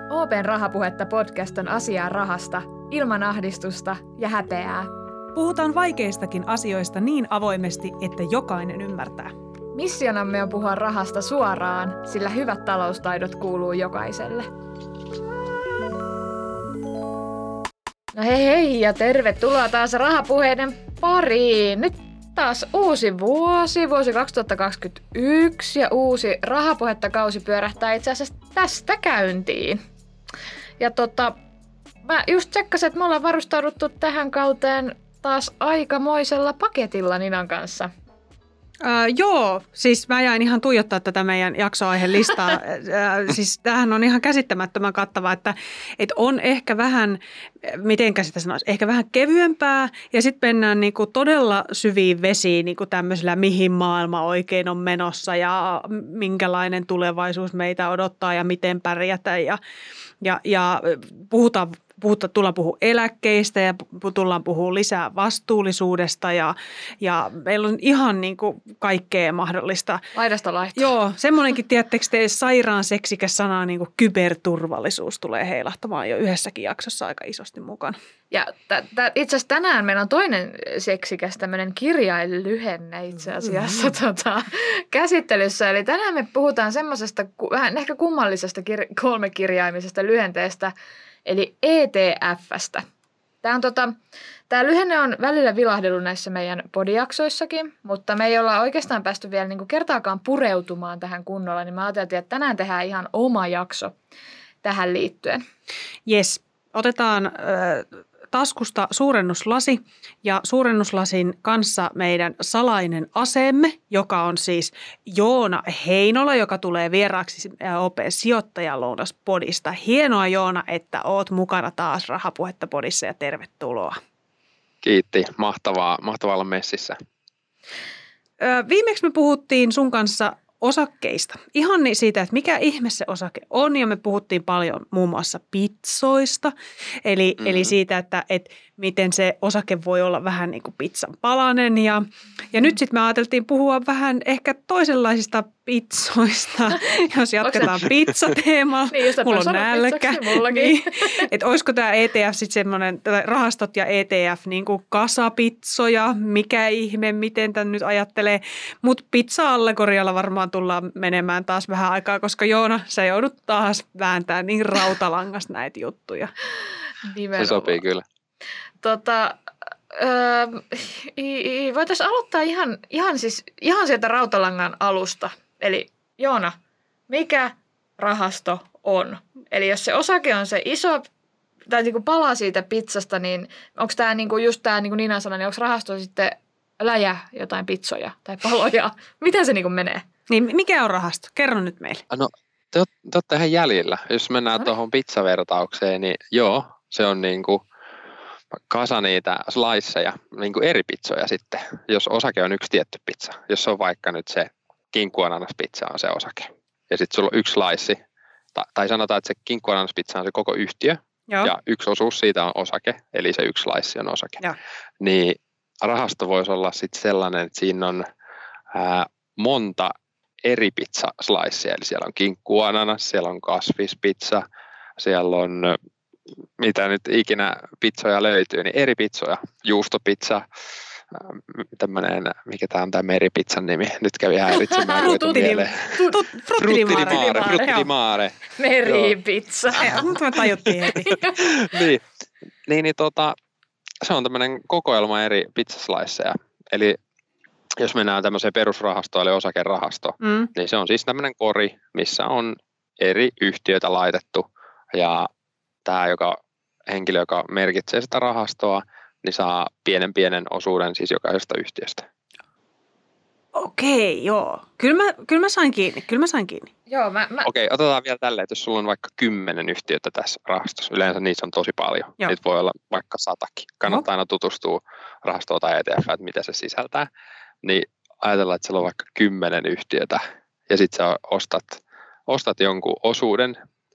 Open Rahapuhetta podcast on asiaa rahasta, ilman ahdistusta ja häpeää. Puhutaan vaikeistakin asioista niin avoimesti, että jokainen ymmärtää. Missionamme on puhua rahasta suoraan, sillä hyvät taloustaidot kuuluu jokaiselle. No hei hei ja tervetuloa taas rahapuheiden pariin. Nyt taas uusi vuosi, vuosi 2021 ja uusi rahapuhetta kausi pyörähtää itse asiassa tästä käyntiin. Ja tota, mä just tsekkasin, että me ollaan varustauduttu tähän kauteen taas aikamoisella paketilla Ninan kanssa. Äh, joo, siis mä jäin ihan tuijottaa tätä meidän jaksoaihelistaa. äh, siis tämähän on ihan käsittämättömän kattava, että, että on ehkä vähän, miten sitä sanoisi, ehkä vähän kevyempää ja sitten mennään niinku todella syviin vesiin niinku tämmöisellä, mihin maailma oikein on menossa ja minkälainen tulevaisuus meitä odottaa ja miten pärjätä ja, ja, ja puhutaan puhuta, tullaan puhua eläkkeistä ja tullaan puhua lisää vastuullisuudesta ja, ja meillä on ihan niin kuin kaikkea mahdollista. Laidasta laittaa. Joo, semmoinenkin, tiedättekö te, sairaan seksikäs sana niin kuin kyberturvallisuus tulee heilahtamaan jo yhdessäkin jaksossa aika isosti mukana. Ja t- t- itse asiassa tänään meillä on toinen seksikäs tämmöinen kirjaililyhenne itse asiassa mm-hmm. tota, käsittelyssä. Eli tänään me puhutaan semmoisesta vähän ehkä kummallisesta kir- kolmekirjaimisesta lyhenteestä – eli ETFstä. Tämä, on tota, tämä lyhenne on välillä vilahdellut näissä meidän podijaksoissakin, mutta me ei olla oikeastaan päästy vielä niin kertaakaan pureutumaan tähän kunnolla, niin mä ajattelin, että tänään tehdään ihan oma jakso tähän liittyen. Yes, otetaan äh, taskusta suurennuslasi ja suurennuslasin kanssa meidän salainen aseemme, joka on siis Joona Heinola, joka tulee vieraaksi OP Sijoittajalounaspodista. Hienoa Joona, että oot mukana taas Rahapuhetta podissa ja tervetuloa. Kiitti, mahtavaa, mahtavaa olla messissä. Viimeksi me puhuttiin sun kanssa osakkeista. Ihan niin siitä, että mikä ihme se osake on ja me puhuttiin paljon muun muassa pizzoista. Eli, mm. eli siitä, että, että miten se osake voi olla vähän niin kuin pizzan palanen. Ja, ja nyt sitten me ajateltiin puhua vähän ehkä toisenlaisista pizzoista, jos jatketaan pizzateemalla. niin, Mulla on nälkä. Niin. Että olisiko tämä ETF sitten semmoinen, rahastot ja ETF niin kuin kasapizzoja, mikä ihme, miten tämän nyt ajattelee. Mutta pizza-allegorialla varmaan tullaan menemään taas vähän aikaa, koska Joona, sä joudut taas vääntämään niin rautalangasta näitä juttuja. Se sopii kyllä. Tota, öö, voitaisiin aloittaa ihan, ihan, siis, ihan sieltä rautalangan alusta. Eli Joona, mikä rahasto on? Eli jos se osake on se iso tai niinku pala siitä pizzasta, niin onko tämä niinku just tämä, niin kuin Nina sanoi, niin onko rahasto sitten läjä jotain pizzoja tai paloja? Miten se niinku menee? Niin mikä on rahasto? Kerro nyt meille. No te, te olette ihan jäljellä. Jos mennään no. tuohon pizzavertaukseen, niin joo, se on niin kuin kasa niitä sliceja, niin kuin eri pizzoja sitten, jos osake on yksi tietty pizza. Jos on vaikka nyt se kinkkuananaspizza on se osake. Ja sitten sulla on yksi slice, tai, tai sanotaan, että se kinkkuananaspizza on se koko yhtiö, Joo. ja yksi osuus siitä on osake, eli se yksi slice on osake. Joo. Niin rahasto voisi olla sitten sellainen, että siinä on ää, monta eri pizza slicea, eli siellä on kinkkuananas, siellä on kasvispizza, siellä on mitä nyt ikinä pizzoja löytyy, niin eri pizzoja, juustopizza, äh, tämmöinen, mikä tämä on tämä meripizzan nimi, nyt kävi häiritsemään. Frutti di mare. Frutti di mare. Meripizza. Mutta me tajuttiin heti. niin, niin, niin tota, se on tämmöinen kokoelma eri pizzasliceja. Eli jos mennään tämmöiseen perusrahastoon, eli osakerahasto, mm. niin se on siis tämmöinen kori, missä on eri yhtiöitä laitettu ja tämä joka, henkilö, joka merkitsee sitä rahastoa, niin saa pienen pienen osuuden siis jokaisesta yhtiöstä. Okei, joo. Kyllä mä, kyllä mä sain kiinni, kyllä mä sain kiinni. Joo, mä, mä... Okei, otetaan vielä tälleen, että jos sulla on vaikka kymmenen yhtiötä tässä rahastossa, yleensä niissä on tosi paljon. Joo. Niitä voi olla vaikka satakin. Kannattaa no. aina tutustua rahastoon tai ETF, että mitä se sisältää. Niin ajatellaan, että siellä on vaikka kymmenen yhtiötä ja sitten sä ostat, ostat jonkun osuuden,